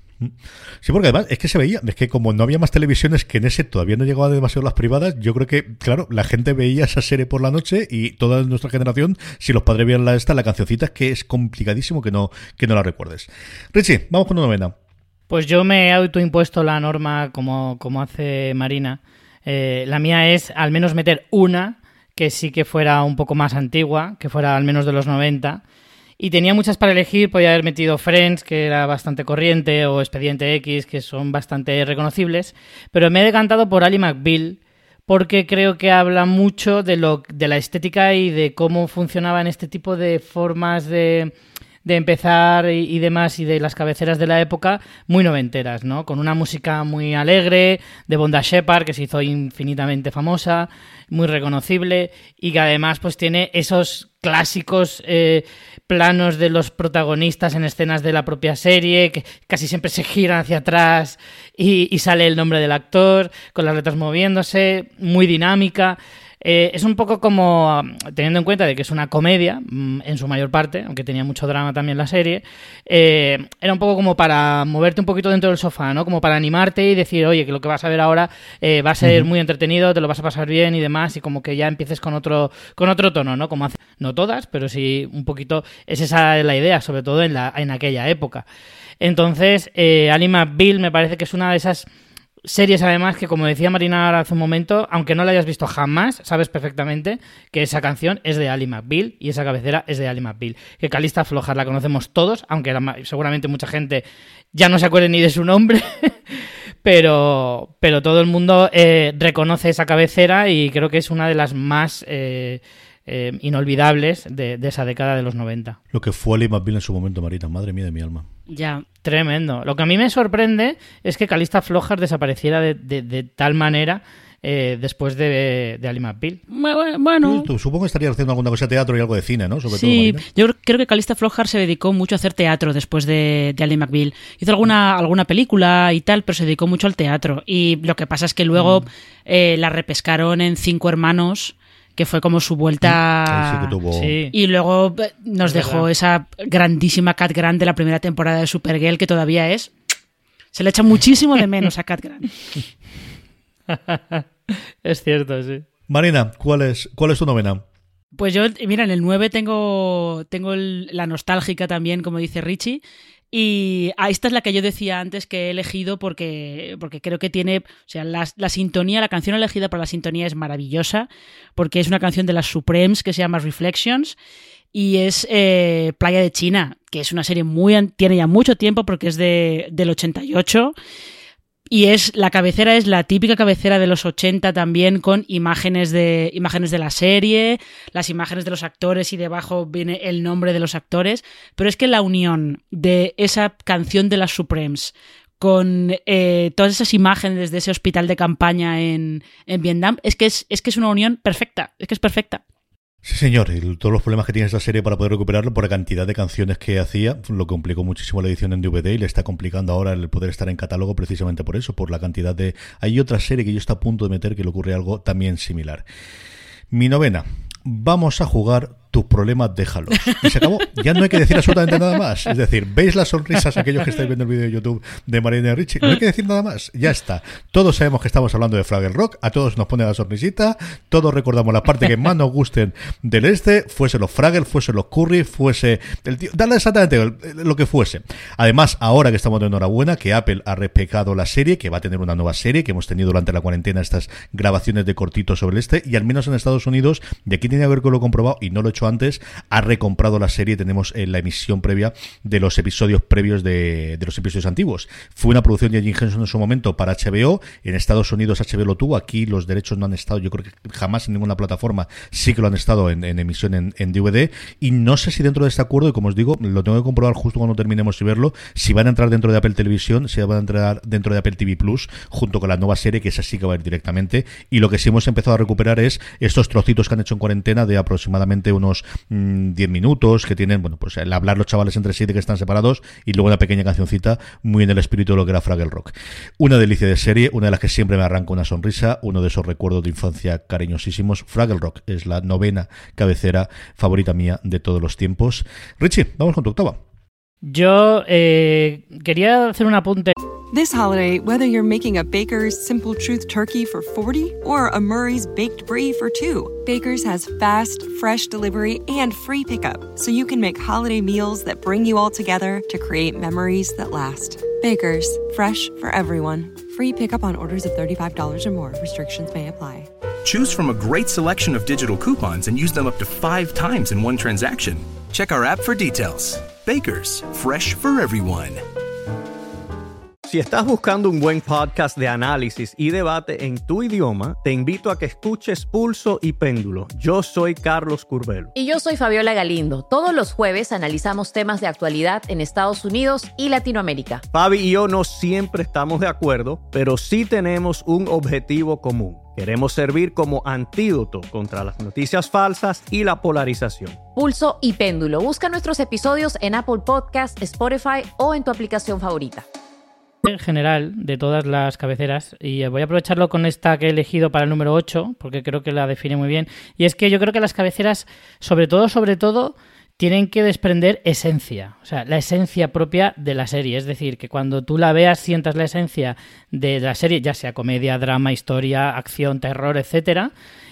Sí, porque además es que se veía, es que como no había más televisiones que en ese todavía no llegaban demasiado las privadas, yo creo que, claro, la gente veía esa serie por la noche y toda nuestra generación, si los padres vieran la esta, la cancioncita, es que es complicadísimo que no, que no la recuerdes. Richie, vamos con una novena. Pues yo me he autoimpuesto la norma como, como hace Marina. Eh, la mía es al menos meter una que sí que fuera un poco más antigua, que fuera al menos de los 90. Y tenía muchas para elegir, podía haber metido Friends, que era bastante corriente, o Expediente X, que son bastante reconocibles, pero me he decantado por Ali McBeal, porque creo que habla mucho de, lo, de la estética y de cómo funcionaban este tipo de formas de, de empezar y, demás y de las cabeceras de la época muy noventeras, ¿no? Con una música muy alegre de Bonda Shepard que se hizo infinitamente famosa, muy reconocible y que además pues tiene esos clásicos eh, planos de los protagonistas en escenas de la propia serie que casi siempre se giran hacia atrás y, y sale el nombre del actor con las letras moviéndose, muy dinámica. Eh, es un poco como, teniendo en cuenta de que es una comedia, mm, en su mayor parte, aunque tenía mucho drama también la serie, eh, era un poco como para moverte un poquito dentro del sofá, ¿no? Como para animarte y decir, oye, que lo que vas a ver ahora eh, va a ser muy entretenido, te lo vas a pasar bien y demás, y como que ya empieces con otro, con otro tono, ¿no? Como hace, no todas, pero sí un poquito, es esa la idea, sobre todo en, la, en aquella época. Entonces, Anima Bill me parece que es una de esas Series además que, como decía Marina hace un momento, aunque no la hayas visto jamás, sabes perfectamente que esa canción es de Ali McBeal y esa cabecera es de Ali McBeal. Que Calista Flojas la conocemos todos, aunque seguramente mucha gente ya no se acuerde ni de su nombre, pero, pero todo el mundo eh, reconoce esa cabecera y creo que es una de las más... Eh, eh, inolvidables de, esa década de los 90. Lo que fue Ali McBeal en su momento, Marita, madre mía de mi alma. Ya. Tremendo. Lo que a mí me sorprende es que Calista Flojas desapareciera de, tal manera eh, después de, de Ali McBeal. Bueno, Tú, supongo que estarías haciendo alguna cosa de teatro y algo de cine, ¿no? Sobre sí, todo, yo creo que Calista Flockhart se dedicó mucho a hacer teatro después de, de Ali McBeal. Hizo alguna, alguna película y tal, pero se dedicó mucho al teatro. Y lo que pasa es que luego eh, la repescaron en Cinco Hermanos, que fue como su vuelta. Sí que tuvo- Sí. Y luego eh, nos dejó verdad. esa grandísima Cat Grant de la primera temporada de Supergirl, que todavía es. Se le echa muchísimo de menos a Cat Grant. Es cierto, sí. Marina, ¿cuál es, ¿cuál es tu novena? Pues yo, mira, en el 9 tengo, tengo el- la nostálgica también, como dice Richie. Y ah, esta es la que yo decía antes que he elegido porque, porque creo que tiene, o sea, la, la sintonía, la canción elegida para la sintonía es maravillosa, porque es una canción de las Supremes que se llama Reflections y es eh, Playa de China, que es una serie muy, tiene ya mucho tiempo porque es de, del 88 y es la cabecera es la típica cabecera de los 80 también con imágenes de imágenes de la serie, las imágenes de los actores y debajo viene el nombre de los actores, pero es que la unión de esa canción de las Supremes con eh, todas esas imágenes de ese hospital de campaña en, en Vietnam es que es, es que es una unión perfecta, es que es perfecta. Sí, señor, y todos los problemas que tiene esta serie para poder recuperarlo por la cantidad de canciones que hacía, lo complicó muchísimo la edición en DVD y le está complicando ahora el poder estar en catálogo precisamente por eso, por la cantidad de... Hay otra serie que yo está a punto de meter que le ocurre algo también similar. Mi novena, vamos a jugar tus problemas, déjalos. Y se acabó. Ya no hay que decir absolutamente nada más. Es decir, ¿veis las sonrisas aquellos que estáis viendo el vídeo de YouTube de Marina y Richie? No hay que decir nada más. Ya está. Todos sabemos que estamos hablando de Fraggle Rock. A todos nos pone la sonrisita. Todos recordamos la parte que más nos gusten del este. Fuese los Fraggle, fuese los Curry, fuese el tío. Dale exactamente lo que fuese. Además, ahora que estamos de enhorabuena, que Apple ha respecado la serie, que va a tener una nueva serie, que hemos tenido durante la cuarentena estas grabaciones de cortitos sobre el este, y al menos en Estados Unidos, y aquí tiene que ver que lo comprobado y no lo he hecho antes, ha recomprado la serie. Tenemos en la emisión previa de los episodios previos de, los episodios antiguos. Fue una producción de Jim Henson en su momento para HBO. En Estados Unidos HBO lo tuvo. Aquí los derechos no han estado, yo creo que jamás en ninguna plataforma. Sí que lo han estado en, emisión en, en DVD. Y no sé si dentro de este acuerdo, y como os digo, lo tengo que comprobar justo cuando terminemos de verlo, si van a entrar dentro de Apple Televisión, si van a entrar dentro de Apple TV Plus, junto con la nueva serie, que esa sí que va a ir directamente. Y lo que sí hemos empezado a recuperar es estos trocitos que han hecho en cuarentena de aproximadamente unos mm, 10 minutos, que tienen, bueno, pues el hablar los chavales entre sí de que están separados, y luego una pequeña cancioncita muy en el espíritu de lo que era Fraggle Rock. Una delicia de serie, una de las que siempre me arranca una sonrisa, uno de esos recuerdos de infancia cariñosísimos. Fraggle Rock es la novena cabecera favorita mía de todos los tiempos. Richie, vamos con tu octava. Yo eh, quería hacer un apunte. This holiday, whether you're making a Baker's Simple Truth turkey for 40 or a Murray's Baked Brie for 2, Baker's has fast, fresh delivery and free pickup, so you can make holiday meals that bring you all together to create memories that last. Baker's, fresh for everyone. Free pickup on orders of $35 or more. Restrictions may apply. Choose from a great selection of digital coupons and use them up to five times in one transaction. Check our app for details. Bakers, fresh for everyone. Si estás buscando un buen podcast de análisis y debate en tu idioma, te invito a que escuches Pulso y Péndulo. Yo soy Carlos Curbelo. Y yo soy Fabiola Galindo. Todos los jueves analizamos temas de actualidad en Estados Unidos y Latinoamérica. Fabi y yo no siempre estamos de acuerdo, pero sí tenemos un objetivo común. Queremos servir como antídoto contra las noticias falsas y la polarización. Pulso y Péndulo. Busca nuestros episodios en Apple Podcast, Spotify o en tu aplicación favorita. En general de todas las cabeceras y voy a aprovecharlo con esta que he elegido para el número 8 porque creo que la define muy bien y es que yo creo que las cabeceras sobre todo sobre todo tienen que desprender esencia, o sea, la esencia propia de la serie, es decir, que cuando tú la veas sientas la esencia de la serie, ya sea comedia, drama, historia, acción, terror, etcétera,